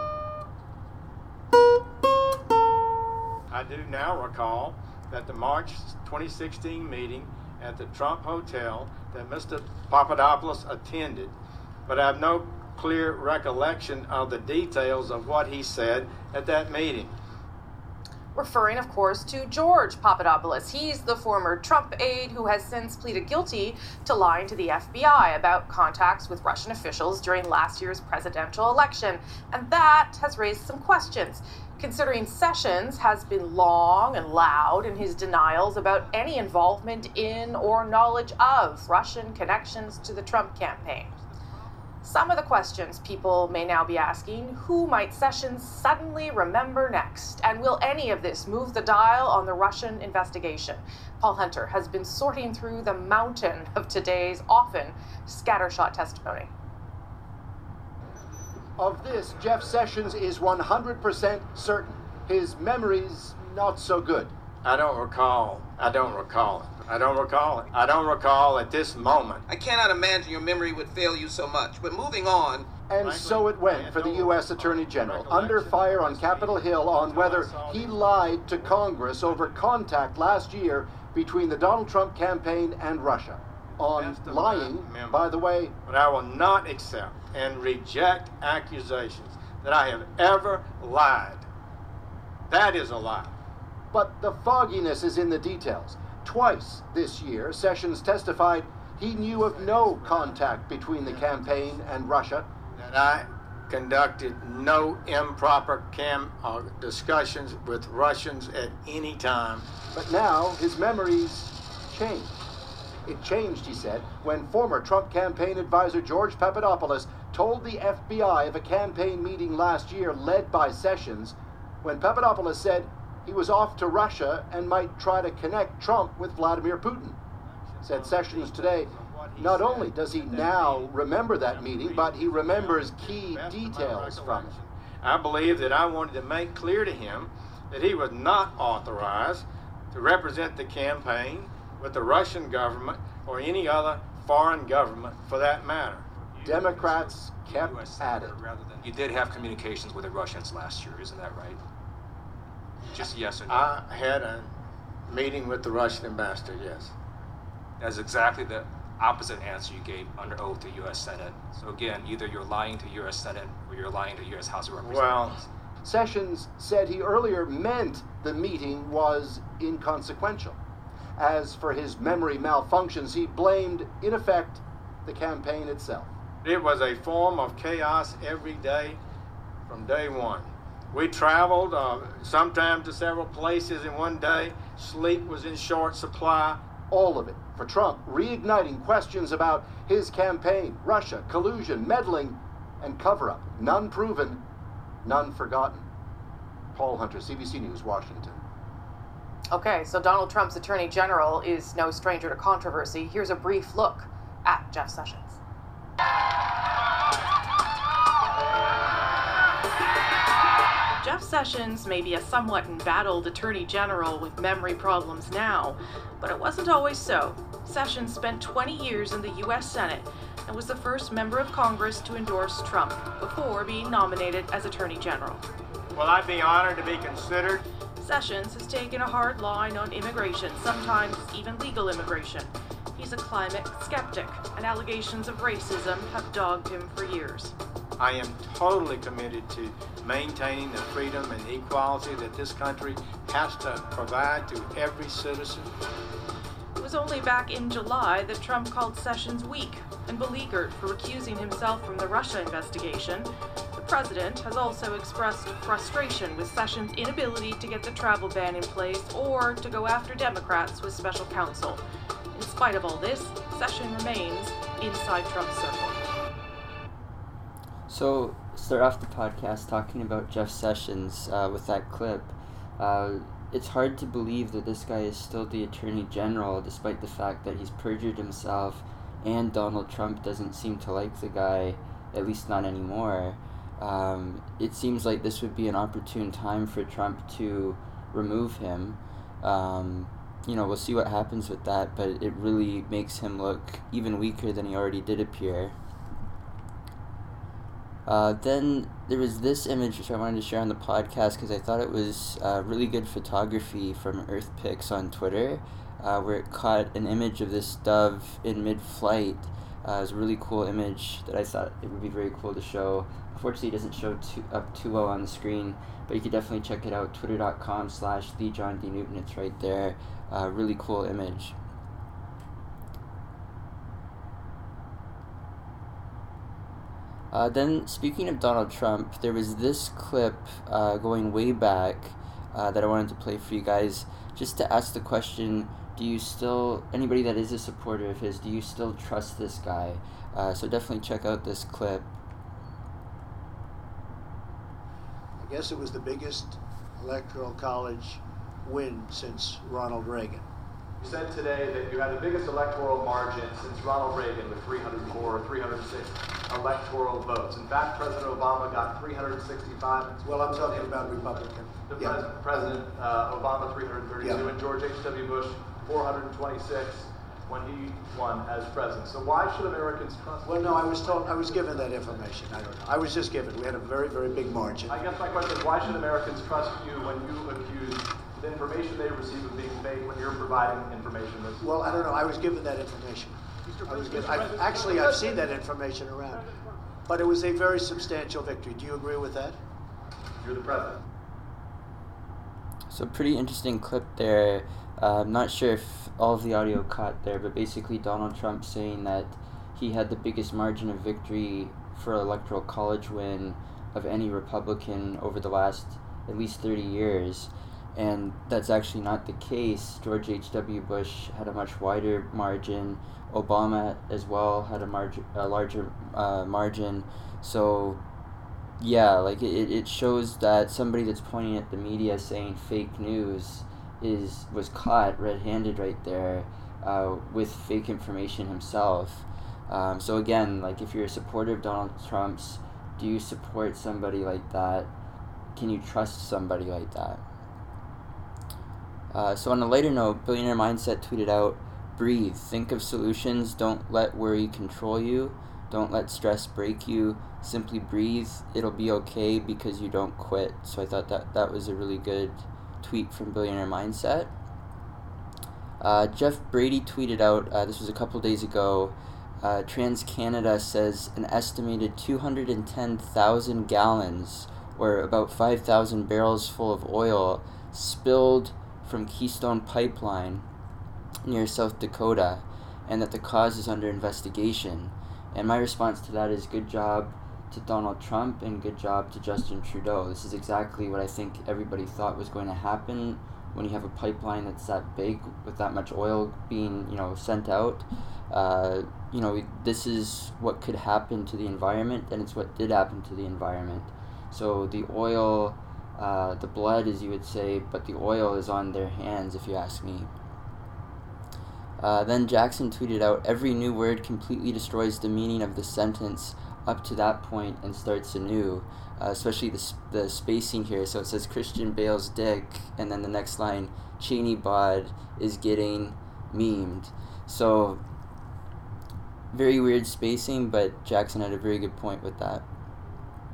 do now recall that the March 2016 meeting at the Trump Hotel that Mr. Papadopoulos attended, but I have no clear recollection of the details of what he said at that meeting. Referring, of course, to George Papadopoulos. He's the former Trump aide who has since pleaded guilty to lying to the FBI about contacts with Russian officials during last year's presidential election. And that has raised some questions considering Sessions has been long and loud in his denials about any involvement in or knowledge of Russian connections to the Trump campaign. Some of the questions people may now be asking who might Sessions suddenly remember next? And will any of this move the dial on the Russian investigation? Paul Hunter has been sorting through the mountain of today's often scattershot testimony. Of this, Jeff Sessions is 100% certain. His memory's not so good. I don't recall. I don't recall it. I don't recall it. I don't recall at this moment. I cannot imagine your memory would fail you so much. But moving on. And Frankly, so it went for the U.S. Attorney General, under fire on Capitol Hill on whether he lied to Congress over contact last year between the Donald Trump campaign and Russia. On lying, my by the way, But I will not accept and reject accusations that I have ever lied. That is a lie. But the fogginess is in the details. Twice this year, Sessions testified he knew of no contact between the campaign and Russia. That I conducted no improper cam uh, discussions with Russians at any time. But now his memories changed. It changed, he said, when former Trump campaign advisor George Papadopoulos told the FBI of a campaign meeting last year led by Sessions when Papadopoulos said he was off to Russia and might try to connect Trump with Vladimir Putin. Said Sessions today, not only does he now remember that meeting, but he remembers key Best of my details from it. I believe that I wanted to make clear to him that he was not authorized to represent the campaign with the Russian government or any other foreign government for that matter. Democrats kept US at it. senator rather than you did have communications with the Russians last year, isn't that right? Just yes or no. I had a meeting with the Russian ambassador, yes. That's exactly the opposite answer you gave under oath to U.S. Senate. So again, either you're lying to U.S. Senate or you're lying to U.S. House of Representatives. Well, Sessions said he earlier meant the meeting was inconsequential. As for his memory malfunctions, he blamed, in effect, the campaign itself. It was a form of chaos every day from day one. We traveled uh, sometimes to several places in one day. Sleep was in short supply. All of it for Trump, reigniting questions about his campaign, Russia, collusion, meddling, and cover up. None proven, none forgotten. Paul Hunter, CBC News, Washington. Okay, so Donald Trump's attorney general is no stranger to controversy. Here's a brief look at Jeff Sessions. Jeff Sessions may be a somewhat embattled attorney general with memory problems now, but it wasn't always so. Sessions spent 20 years in the U.S. Senate and was the first member of Congress to endorse Trump before being nominated as attorney general. Will I'd be honored to be considered? Sessions has taken a hard line on immigration, sometimes even legal immigration. He's a climate skeptic, and allegations of racism have dogged him for years. I am totally committed to maintaining the freedom and equality that this country has to provide to every citizen. It was only back in July that Trump called Sessions weak and beleaguered for recusing himself from the Russia investigation. The president has also expressed frustration with Sessions' inability to get the travel ban in place or to go after Democrats with special counsel. In spite of all this, Sessions remains inside Trump's circle. So, start off the podcast talking about Jeff Sessions uh, with that clip. Uh, it's hard to believe that this guy is still the Attorney General, despite the fact that he's perjured himself and Donald Trump doesn't seem to like the guy, at least not anymore. Um, it seems like this would be an opportune time for Trump to remove him. Um, you know, we'll see what happens with that, but it really makes him look even weaker than he already did appear. Uh, then there was this image which I wanted to share on the podcast because I thought it was uh, really good photography from EarthPix on Twitter, uh, where it caught an image of this dove in mid-flight. Uh, it was a really cool image that I thought it would be very cool to show. Unfortunately, it doesn't show too, up too well on the screen, but you can definitely check it out. Twitter.com slash the John D Newton. It's right there. Uh, really cool image. Uh, then, speaking of Donald Trump, there was this clip uh, going way back uh, that I wanted to play for you guys just to ask the question do you still, anybody that is a supporter of his, do you still trust this guy? Uh, so definitely check out this clip. I guess it was the biggest electoral college win since Ronald Reagan. You said today that you had the biggest electoral margin since Ronald Reagan with 304 or 306 electoral votes. In fact, President Obama got 365. Well, I'm talking about Republican. The Yeah. pres- President uh, Obama 332 Yeah. and George H.W. Bush 426 when he won as president. So why should Americans trust? Well, no, I was told, I was given that information. I don't know. I was just given. We had a very, very big margin. I guess my question is why should Americans trust you when you accuse information they receive of being fake when you're providing information that's Well, I don't know. I was given that information. I was given, I've, actually, I've seen that information around. But it was a very substantial victory. Do you agree with that? you're the president? So pretty interesting clip there. Uh, I'm not sure if all of the audio caught there, but basically Donald Trump saying that he had the biggest margin of victory for electoral college win of any Republican over the last at least 30 years. And that's actually not the case. George H.W. Bush had a much wider margin. Obama as well had a, margin, a larger uh, margin. So yeah, like it, it shows that somebody that's pointing at the media saying fake news is was caught red-handed right there uh, with fake information himself. Um, so again, like if you're a supporter of Donald Trump's, do you support somebody like that? Can you trust somebody like that? Uh, so on a later note, Billionaire Mindset tweeted out, "Breathe. Think of solutions. Don't let worry control you. Don't let stress break you. Simply breathe. It'll be okay because you don't quit." So I thought that that was a really good tweet from Billionaire Mindset. Uh, Jeff Brady tweeted out, uh, this was a couple days ago, uh, Trans Canada says an estimated 210,000 gallons, or about 5,000 barrels full of oil, spilled from Keystone Pipeline near South Dakota, and that the cause is under investigation. And my response to that is good job to Donald Trump and good job to Justin Trudeau. This is exactly what I think everybody thought was going to happen when you have a pipeline that's that big with that much oil being, you know, sent out. Uh, you know, this is what could happen to the environment, and it's what did happen to the environment. So the oil, uh, the blood, as you would say, but the oil is on their hands, if you ask me. Uh, then Jackson tweeted out, every new word completely destroys the meaning of the sentence up to that point and starts anew, uh, especially the, s- the spacing here. So it says Christian Bale's dick, and then the next line, Cheney bod is getting memed. So very weird spacing, but Jackson had a very good point with that.